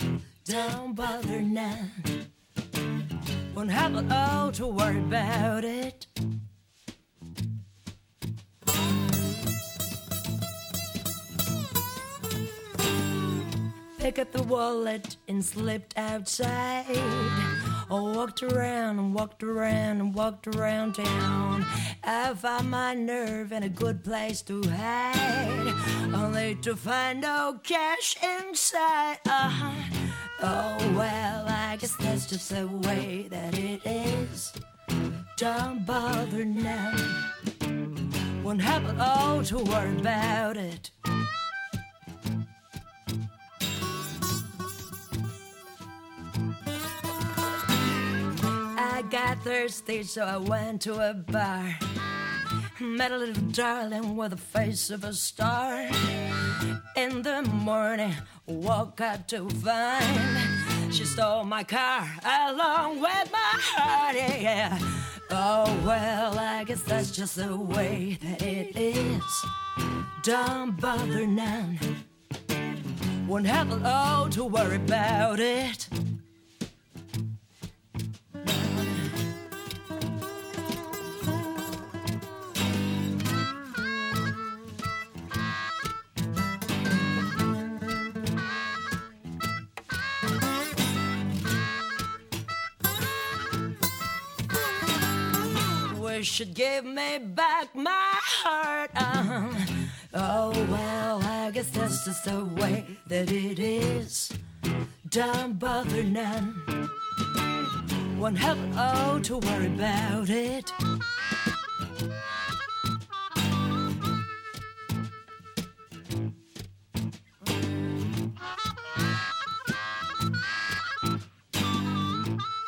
Don't bother now. Won't have it all to worry about it. Pick up the wallet and slipped outside. I walked around and walked around and walked around town. I found my nerve and a good place to hide, only to find no cash inside. Uh-huh. Oh well, I guess that's just the way that it is. Don't bother now. Won't have it all to worry about it. I got thirsty, so I went to a bar. Met a little darling with the face of a star. In the morning, woke up to find she stole my car along with my heart. Yeah, yeah. Oh well, I guess that's just the way that it is. Don't bother now. Won't have a lot to worry about it. should give me back my heart. Um, oh, well, I guess that's just the way that it is. Don't bother none. Won't have it all to worry about it.